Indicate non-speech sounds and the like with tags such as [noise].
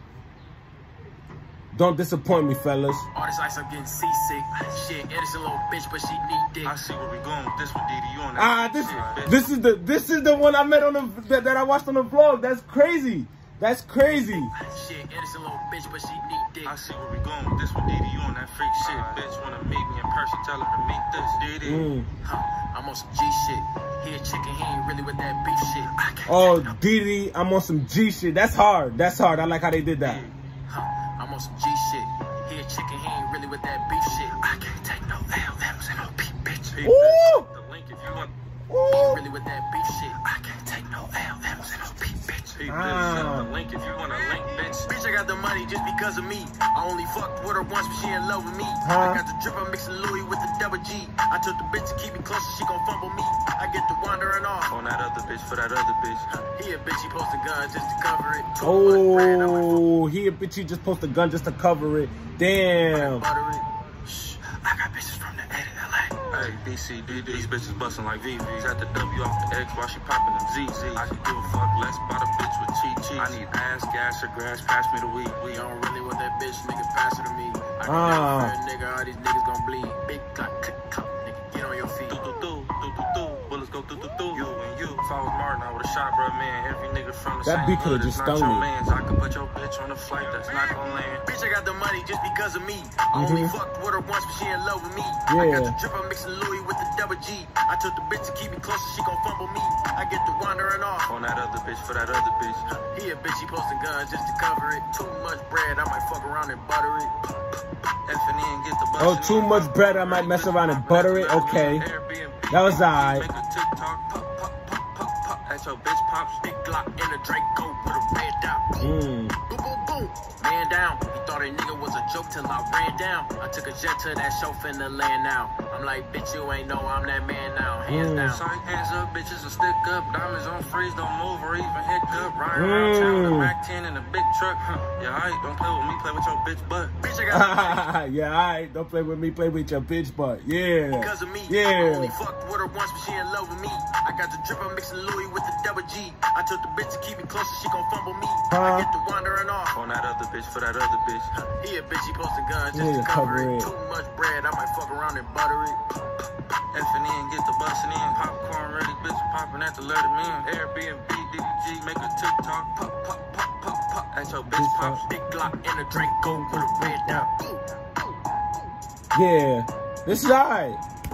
Don't disappoint me, fellas. All this ice, I'm getting seasick. Shit, innocent little bitch, but she need dick. I see where we going with this one, DD. You on that Ah, this shit, this is the this is the one I met on the that, that I watched on the vlog. That's crazy. That's crazy. Shit, innocent little bitch, but she need dick. I see where we going with this one, DD. You on that freak shit. Bitch wanna meet me in person, tell her to meet this, DD. Mm. Huh, I'm on some G shit. He a chicken, he ain't really with that beef shit. Oh, take Didi, I'm on some G shit. That's hard. That's hard. I like how they did that. Huh, I'm on some G shit. He a chicken, he ain't really with that beef shit. I can't take no LMs and no peep bitch. Ooh. The link if you want. Ooh. really with that beef shit. I can't take no LMs and no bitch. Peep Ah. the link if you want a link, bitch. Bitch, I got the money just because of me. I only fucked with her once, but she in love with me. Huh? I got the drip, I'm mixing Louis with the double G. I took the bitch to keep me closer, she gon' fumble me. I get the wandering off. On that other bitch for that other bitch. He a bitch, he posting guns just to cover it. Too much bread, I might Oh, he a bitch. He just post a gun just to cover it. Damn. butter it. Shh, I got bitches from the A to LA. Hey, DC, These bitches busting like VVs. At the W off the X while she popping them ZZ. I could give a fuck less about a bitch with cheat cheese. I need ass, gas, or grass. Pass me the weed. We don't really want that bitch, nigga, pass it to me. I can Ah. never a nigga, all these niggas gon' bleed. Big clock, click, clock, nigga, get on your feet. Do do do do do do. Bullets go do do shot, bro, man. Every nigga from the That same beat coulda hood just is not stung your me. mans. I could put your bitch on a flight that's not gonna land. Bitch, I got the money just because of me. I only Mhm. fucked with her once, but she in love with me. Yeah. I Yeah. got the drip, I'm mixing Louis with the double G. I took the bitch to keep me closer, she gon' fumble me. I get the wandering off. On that other bitch for that other bitch. He a bitch, he posting guns just to cover it. Too much bread, I might fuck around and butter it. F and E and get the Oh, too much bread, I might mess around and butter it. Okay. That was alright. Glock in a Draco with a red dot. Mm. Boom, boom, boom. Man down. He thought a nigga was a joke till I ran down. I took a jet to that show finna land now. I'm like, bitch, you ain't know I'm that man now. Hands Mm. down. Hands up, bitches will stick up. Diamonds on freeze, don't move or even hiccup. Riding around town with Mm. a Mac 10 in a big truck. Huh. Yeah, I don't play with me, play with your bitch butt. [laughs] Bitch, I got yeah, alright. Don't play with me. Play with your bitch butt. Yeah. because of me. I Yeah. only fucked with her once, but she in love with me. I got the drip, I'm mixing Louis with the double G. I took the bitch to keep me closer, she gon' fumble me. Huh? I get the wandering off. On that other bitch for that other bitch. He a bitch, he posting guns just Yeah, to cover, it. it. Too much bread, I might fuck around and butter it. F and E and get the bustin' in. Popcorn ready, bitch popping at the let 'em in. Airbnb, your bitch pop. Big Glock in a Draco with a red dot. Yeah. This is alright.